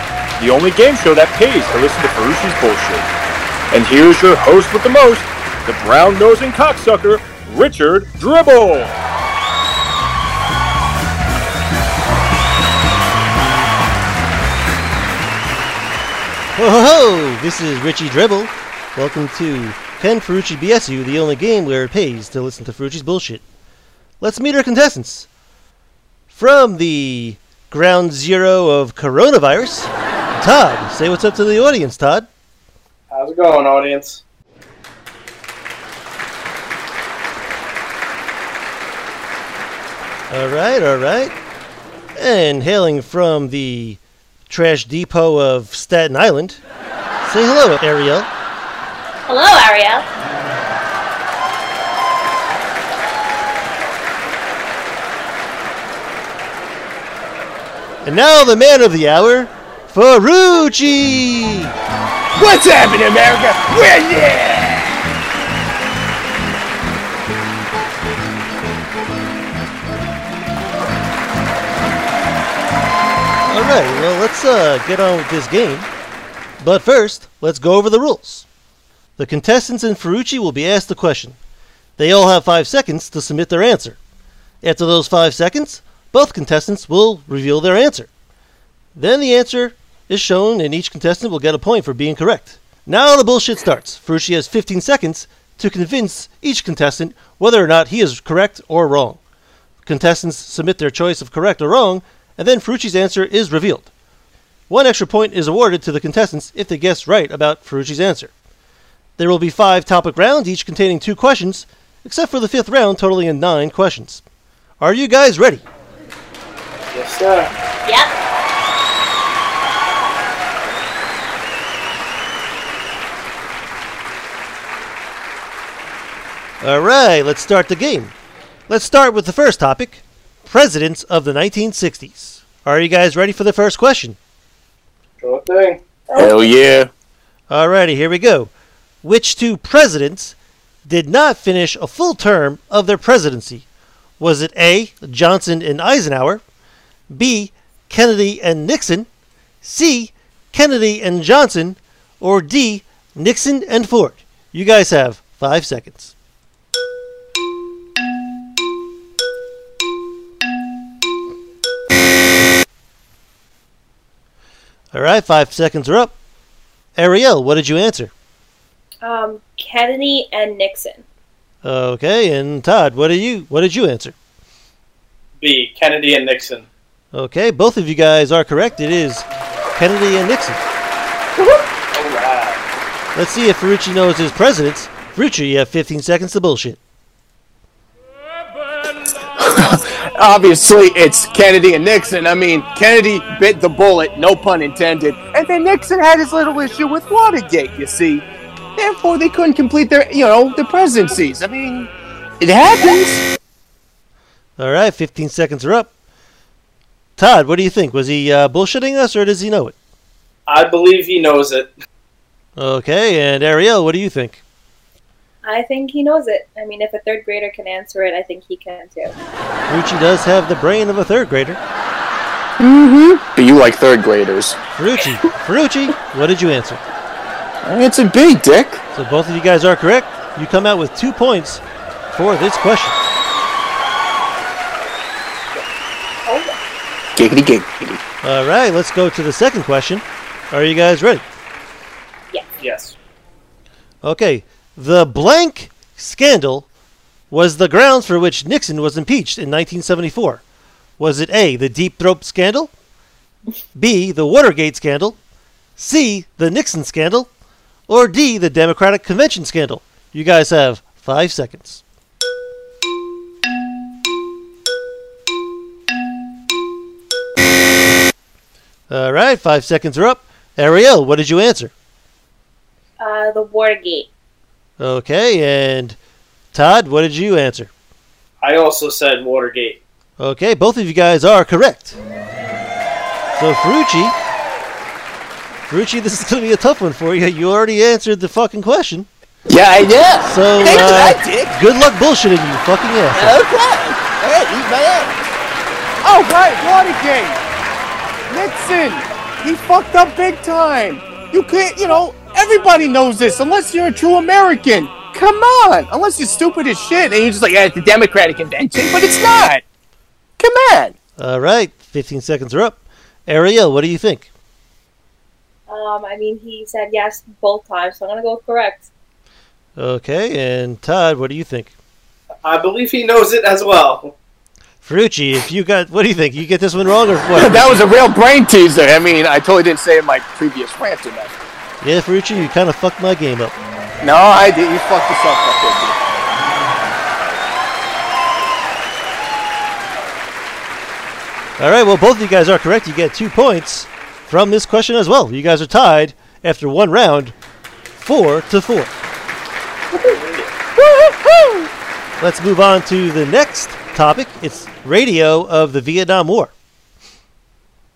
the only game show that pays to listen to Ferrucci's bullshit. And here's your host with the most, the brown-nosing cocksucker, Richard Dribble. Ho ho ho! This is Richie Dribble. Welcome to Ken Ferrucci BSU, the only game where it pays to listen to Ferrucci's bullshit. Let's meet our contestants. From the ground zero of coronavirus, Todd. Say what's up to the audience, Todd. How's it going, audience? All right, all right. And hailing from the trash depot of Staten Island, say hello, Arielle. Hello, Arielle. And now the man of the hour, Ferrucci. What's happening, America? We're there! All right, well, let's uh, get on with this game. But first, let's go over the rules. The contestants in Ferrucci will be asked a question. They all have five seconds to submit their answer. After those five seconds, both contestants will reveal their answer. Then the answer is shown, and each contestant will get a point for being correct. Now the bullshit starts. Ferrucci has 15 seconds to convince each contestant whether or not he is correct or wrong. Contestants submit their choice of correct or wrong, and then Ferrucci's answer is revealed. One extra point is awarded to the contestants if they guess right about Ferrucci's answer. There will be five topic rounds, each containing two questions, except for the fifth round, totaling in nine questions. Are you guys ready? Yes, sir. Yep. All right, let's start the game. Let's start with the first topic Presidents of the 1960s. Are you guys ready for the first question? Sure thing. Hell yeah. Alrighty, here we go. Which two presidents did not finish a full term of their presidency? Was it A. Johnson and Eisenhower, B. Kennedy and Nixon, C. Kennedy and Johnson, or D. Nixon and Ford? You guys have five seconds. All right, five seconds are up. Arielle, what did you answer? Um, Kennedy and Nixon. Okay, and Todd, what did you what did you answer? B. Kennedy and Nixon. Okay, both of you guys are correct. It is Kennedy and Nixon. Alright. Let's see if Ferrucci knows his presidents. Ferrucci, you have 15 seconds to bullshit. Obviously, it's Kennedy and Nixon. I mean, Kennedy bit the bullet, no pun intended. And then Nixon had his little issue with Watergate, you see. Therefore, they couldn't complete their, you know, their presidencies. I mean, it happens. All right, 15 seconds are up. Todd, what do you think? Was he uh, bullshitting us or does he know it? I believe he knows it. Okay, and Arielle, what do you think? I think he knows it. I mean, if a third grader can answer it, I think he can too. Ferrucci does have the brain of a third grader. Mm-hmm. But you like third graders. Ferrucci, Ferrucci, what did you answer? It's a B, Dick. So both of you guys are correct. You come out with two points for this question. Giggity giggity. All right, let's go to the second question. Are you guys ready? Yes. Okay, the blank scandal was the grounds for which Nixon was impeached in 1974. Was it A, the Deep Throat scandal? B, the Watergate scandal? C, the Nixon scandal? Or D, the Democratic Convention scandal? You guys have five seconds. All right, five seconds are up. Arielle, what did you answer? Uh, the Watergate. Okay, and Todd, what did you answer? I also said Watergate. Okay, both of you guys are correct. So Ferrucci, Ferrucci, this is going to be a tough one for you. You already answered the fucking question. Yeah, yeah. So, Thanks uh, that, Dick. good luck bullshitting, you fucking ass. Okay. Hey, eat my ass. Oh, right, Watergate. Nixon, he fucked up big time. You can't, you know, everybody knows this unless you're a true American. Come on, unless you're stupid as shit and you're just like, yeah, it's a Democratic convention, but it's not. Come on. All right, 15 seconds are up. Arielle, what do you think? Um, I mean, he said yes both times, so I'm gonna go with correct. Okay, and Todd, what do you think? I believe he knows it as well. Ferrucci, if you got, what do you think? You get this one wrong or what? that was a real brain teaser. I mean, I totally didn't say in my previous rant nothing. yeah, Ferrucci, you kind of fucked my game up. No, I did. You fucked yourself up there, dude. All right, well, both of you guys are correct. You get two points from this question as well. You guys are tied after one round, four to four. Let's move on to the next topic. It's radio of the Vietnam War.